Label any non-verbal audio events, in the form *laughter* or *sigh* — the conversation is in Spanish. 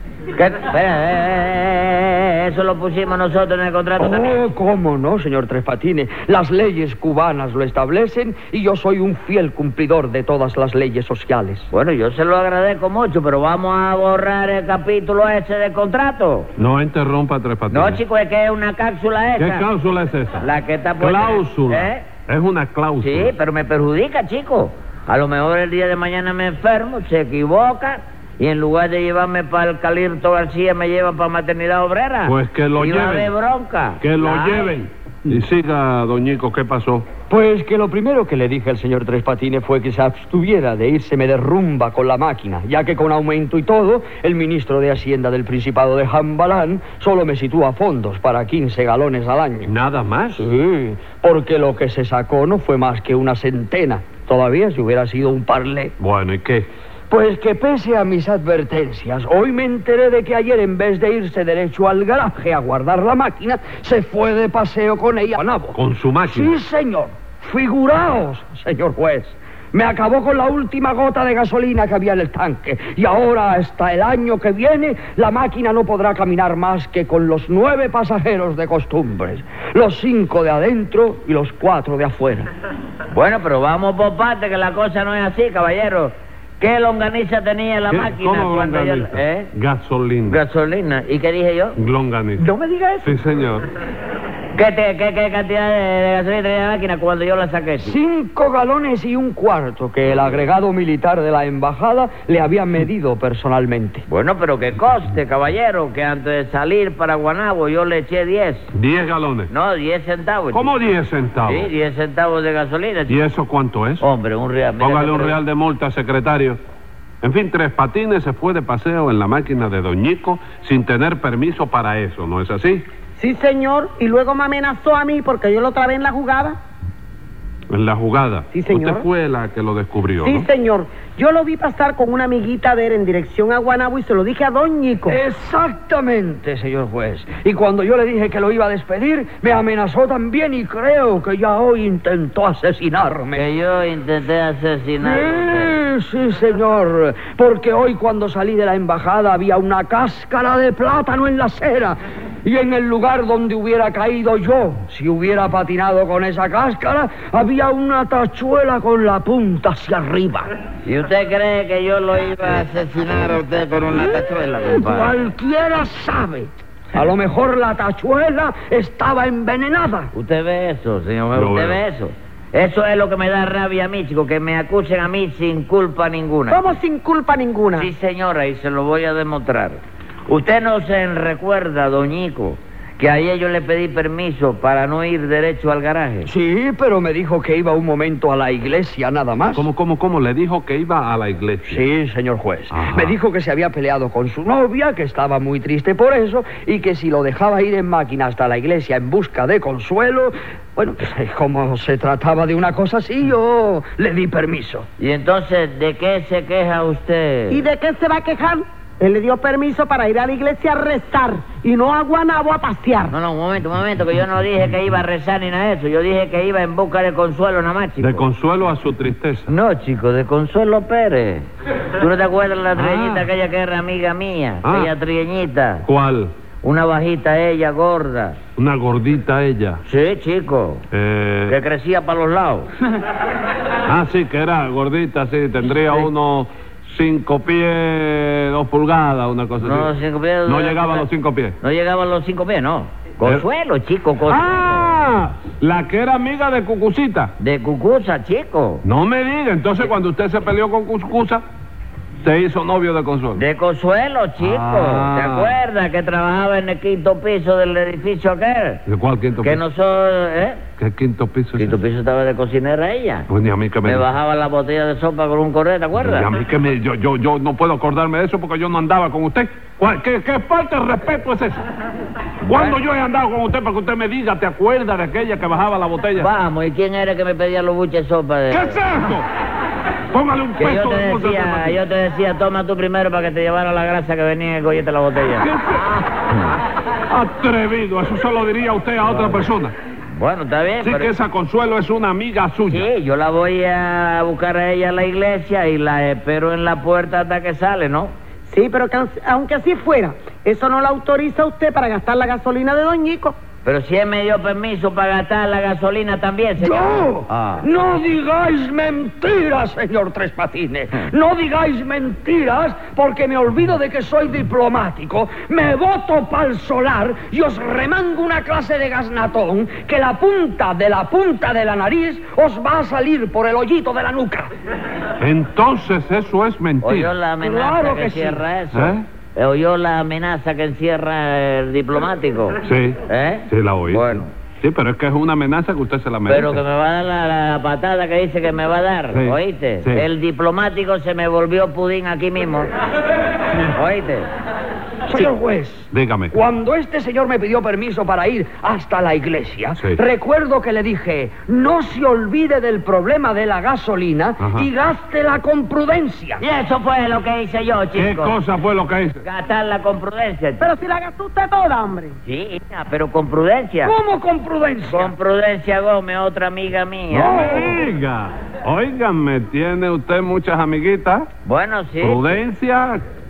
¿Qué? Espera, eh, eh, eh, eso lo pusimos nosotros en el contrato también. Oh, cómo no, señor Tres Patines. Las leyes cubanas lo establecen y yo soy un fiel cumplidor de todas las leyes sociales. Bueno, yo se lo agradezco mucho, pero vamos a borrar el capítulo ese del contrato. No interrumpa, Tres Patines. No, chico, es que es una cápsula ¿Qué esa. cláusula es esa? La que está puesta- Cláusula. ¿Eh? Es una cláusula. Sí, pero me perjudica, chico. A lo mejor el día de mañana me enfermo, se equivoca, y en lugar de llevarme para el Calirto García, me llevan para maternidad obrera. Pues que lo Y va a lleven. haber bronca. Que lo Ay, lleven. Y siga, doñico, ¿qué pasó? Pues que lo primero que le dije al señor Tres Patines fue que se abstuviera de irseme de rumba con la máquina, ya que con aumento y todo, el ministro de Hacienda del Principado de Jambalán solo me sitúa fondos para 15 galones al año. Nada más. Sí, porque lo que se sacó no fue más que una centena. Todavía si hubiera sido un parlé. Bueno, ¿y qué? Pues que pese a mis advertencias, hoy me enteré de que ayer en vez de irse derecho al garaje a guardar la máquina, se fue de paseo con ella a Nabo. Con su máquina. Sí, señor. Figuraos, señor juez. Me acabó con la última gota de gasolina que había en el tanque. Y ahora, hasta el año que viene, la máquina no podrá caminar más que con los nueve pasajeros de costumbres. Los cinco de adentro y los cuatro de afuera. Bueno, pero vamos por parte, que la cosa no es así, caballero. ¿Qué longaniza tenía la ¿Qué- máquina? ¿Cómo cuando yo- longaniza? ¿Eh? Gasolina. Gasolina. ¿Y qué dije yo? longaniza. No me diga eso. Sí, señor. ¿Qué, te- qué- qué cantidad de, de gasolina tenía la máquina cuando yo la saqué? Cinco galones y un cuarto que el agregado militar de la embajada le había medido personalmente. Bueno, pero que coste, caballero, que antes de salir para Guanabo yo le eché 10. Diez galones. No, 10 centavos. ¿Cómo chico. diez centavos? Sí, 10 centavos de gasolina. ¿Y chico. eso cuánto es? Hombre, un real. mira Póngale que un pre- real de multa, secretario. En fin, Tres Patines se fue de paseo en la máquina de Doñico sin tener permiso para eso, ¿no es así? Sí, señor. Y luego me amenazó a mí porque yo lo trabé en la jugada. En la jugada. Sí, señor. Usted fue la que lo descubrió, Sí, ¿no? señor. Yo lo vi pasar con una amiguita de él en dirección a Guanabo y se lo dije a Don Ñico. Eh. Exactamente, señor juez. Y cuando yo le dije que lo iba a despedir, me amenazó también y creo que ya hoy intentó asesinarme. Que yo intenté asesinar. Sí, Mm, sí, señor. Porque hoy cuando salí de la embajada había una cáscara de plátano en la acera. Y en el lugar donde hubiera caído yo, si hubiera patinado con esa cáscara, había una tachuela con la punta hacia arriba. ¿Y usted cree que yo lo iba a asesinar a usted con una tachuela, compadre? Cualquiera sabe. A lo mejor la tachuela estaba envenenada. ¿Usted ve eso, señor? Lo veo. ¿Usted ve eso? Eso es lo que me da rabia a mí, chico, que me acusen a mí sin culpa ninguna. ¿Cómo sin culpa ninguna? Sí, señora, y se lo voy a demostrar. Usted no se recuerda, doñico, que ayer yo le pedí permiso para no ir derecho al garaje. Sí, pero me dijo que iba un momento a la iglesia nada más. ¿Cómo, cómo, cómo? Le dijo que iba a la iglesia. Sí, señor juez. Ajá. Me dijo que se había peleado con su novia, que estaba muy triste por eso, y que si lo dejaba ir en máquina hasta la iglesia en busca de consuelo, bueno, *laughs* como se trataba de una cosa así, yo le di permiso. Y entonces, ¿de qué se queja usted? ¿Y de qué se va a quejar? Él le dio permiso para ir a la iglesia a rezar y no a Guanabo a pasear. No, no, un momento, un momento, que yo no dije que iba a rezar ni nada de eso. Yo dije que iba en busca de consuelo nada más, chico. De consuelo a su tristeza. No, chico, de *laughs* Consuelo Pérez. ¿Tú no te acuerdas la trieñita Ah. aquella que era amiga mía? Ah. Aquella trieñita. ¿Cuál? Una bajita ella, gorda. Una gordita ella. Sí, chico. Eh, Que crecía para los lados. *laughs* Ah, sí, que era gordita, sí. Tendría unos cinco pies, dos pulgadas, una cosa No, así. cinco pies, No dos- llegaba a los cinco pies. No llegaba a los cinco pies, no. Consuelo, chico, Consuelo. Eh, ¡Ah! La que era amiga de Cucucita. De Cucusa, chico. No me diga. Entonces, cuando usted se peleó con Cucusa, se hizo novio de Consuelo. De Consuelo, chico. Ah. ¿Te acuerdas que trabajaba en el quinto piso del edificio aquel? ¿De cuál quinto Que piso? nosotros, ¿eh? ¿Qué quinto piso es Quinto ese? piso estaba de cocinera ella. Pues ni a mí que me... Me bajaba la botella de sopa con un correo, ¿te acuerdas? Ni a mí que me... Yo, yo, yo no puedo acordarme de eso porque yo no andaba con usted. ¿Cuál- ¿Qué, qué falta de respeto es eso? ¿Cuándo yo he andado con usted para que usted me diga, te acuerdas de aquella que bajaba la botella? Vamos, ¿y quién era que me pedía los buches de sopa de.? ¿Qué es esto? Póngale un Que yo peso te de multa a ese decía, partido. yo te decía, toma tú primero para que te llevara la grasa que venía en el gollete de la ¿Qué es botella. esto? Atrevido, eso se lo diría usted a otra persona. Bueno, está bien, Así pero- que esa Consuelo es una amiga suya. Sí, yo la voy a buscar a ella a la iglesia y la espero en la puerta hasta que sale, ¿no? Sí, pero que ans- aunque así fuera, eso no lo autoriza usted para gastar la gasolina de Don Ñico. Pero si él me dio permiso para gastar la gasolina también, señor. ¡Yo! Ah. No digáis mentiras, señor Tres Patines. Hmm. No digáis mentiras porque me olvido de que soy diplomático. Me voto pa'l solar y os remango una clase de gasnatón que la punta de la punta de la nariz os va a salir por el hoyito de la nuca. Entonces eso es Oyó mentira. Pues la amenaza Claro que, que sí. encierra ¿Eh? eso. ¿Eh? Oyó la amenaza que encierra el diplomático. Sí. ¿Eh? Sí, la oí. Bueno. Sí, pero es que es una amenaza que usted se la merece. Pero que me va a dar la, la patada que dice que me va a dar, Sí, ¿oíste? sí. El diplomático se me volvió pudín aquí *laughs* mismo, ¿oíste? Señor juez. Dígame. Cuando este señor me pidió permiso para ir hasta la iglesia, Sí. recuerdo que le dije, no se olvide del problema de la gasolina Ajá. y gástela con prudencia. Y eso fue lo que hice yo, ¿Qué chico. cosa fue lo que hice? Gastarla con prudencia. Pero si la gastó usted toda, hombre. Sí, hija, pero con prudencia. ¿Cómo con prudencia? Con prudencia Gómez, otra amiga mía. Oiga, oígame, tiene usted muchas amiguitas. Bueno, sí. Prudencia,